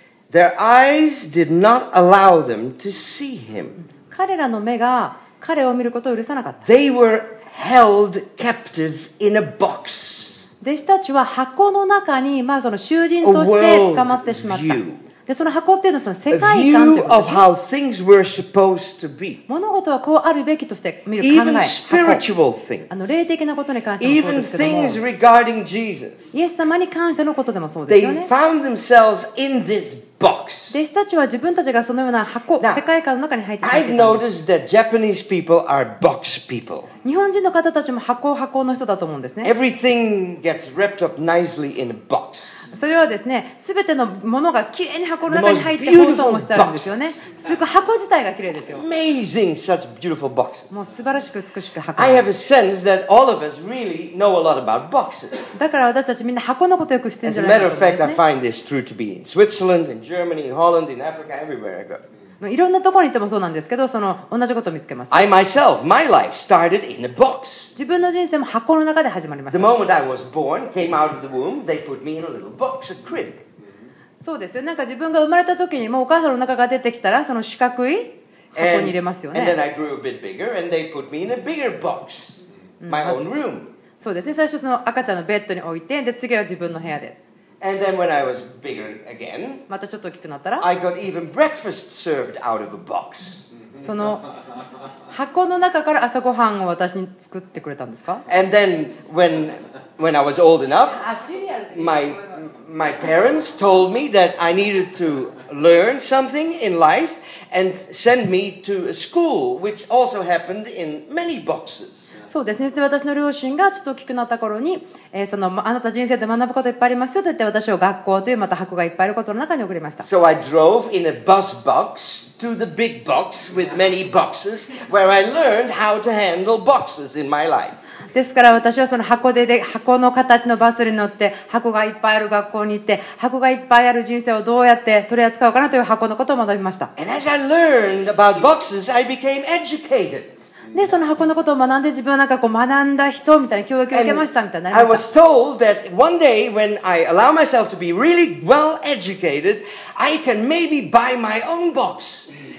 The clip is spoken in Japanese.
their eyes did not allow them to see him. 彼らの目が彼を見ることを許さなかった They were held captive in a box. 弟子たちは箱の中に、まあ、その囚人として捕まってしまっ A た world view。でその箱っていうのはその A 世界観と view いうこと of ですね how things were supposed to be. 物事はこうあるべきとして見る考え Even 箱 spiritual things. あの霊的なことに関してもそ Even うですけども things regarding Jesus. イエス様に関してのことでもそうですよ They ね found themselves in this box. 弟子たちは自分たちがそのような箱 Now, 世界観の中に入ってしまっ I've ていたんです noticed that Japanese people are box people. 日本人の方たちも箱箱の人だと思うんですね Everything gets wrapped up nicely in a box. それはですね全てのものがきれいに箱の The 中に入って保 most 存をしてあるんですよねすごい箱自体がきれいですよ Amazing, such beautiful boxes. もう素晴らしく美しく箱 I have a sense that all of us really know a lot about boxes. だから私たちみんな箱のことよく知ってるん As じ a ゃない matter かと of 思う fact, んです I find this ね true to be in Switzerland, in Germany, in Holland, in Africa, everywhere I go. もういろんなところに行ってもそうなんですけどその同じことを見つけます I myself, my life started in a box. 自分の人生も箱の中で始まりまし The た moment I was born, came out of the womb, they put me in a little box, a crib. そうですよなんか自分が生まれた時にもうお母さんの中が出てきたらその四角い箱に And, 入れますよ and then ね I grew a bit bigger, and they put me in a bigger box, my own room. そうですね最初その赤ちゃんのベッドに置いてで次は自分の部屋で And then when I was bigger again, またちょっと大きくなったら I got even breakfast served out of a box. その箱の中から朝ごはんを私に作ってくれたんですか And then when, when I was old enough, あシリアル my, my parents told me that I needed to learn something in life and send me to a school, which also happened in many boxes. そうですねで私の両親がちょっと大きくなった頃に、えーそのまあなた人生で学ぶこといっぱいありますよと言って私を学校というまた箱がいっぱいあることの中に送りました So I drove in a bus box to the big box with many boxes, where I learned how to handle boxes in my life. ですから私はその箱でで箱の形のバスに乗って箱がいっぱいある学校に行って箱がいっぱいある人生をどうやって取り扱うかなという箱のことを学びました And as I learned about boxes, I became educated. でその箱のことを学んで自分はなんかこう学んだ人みたいな教育を受けましたみたいにな I りまし was told that one day when I allow myself to be really well educated, I can maybe buy my own box.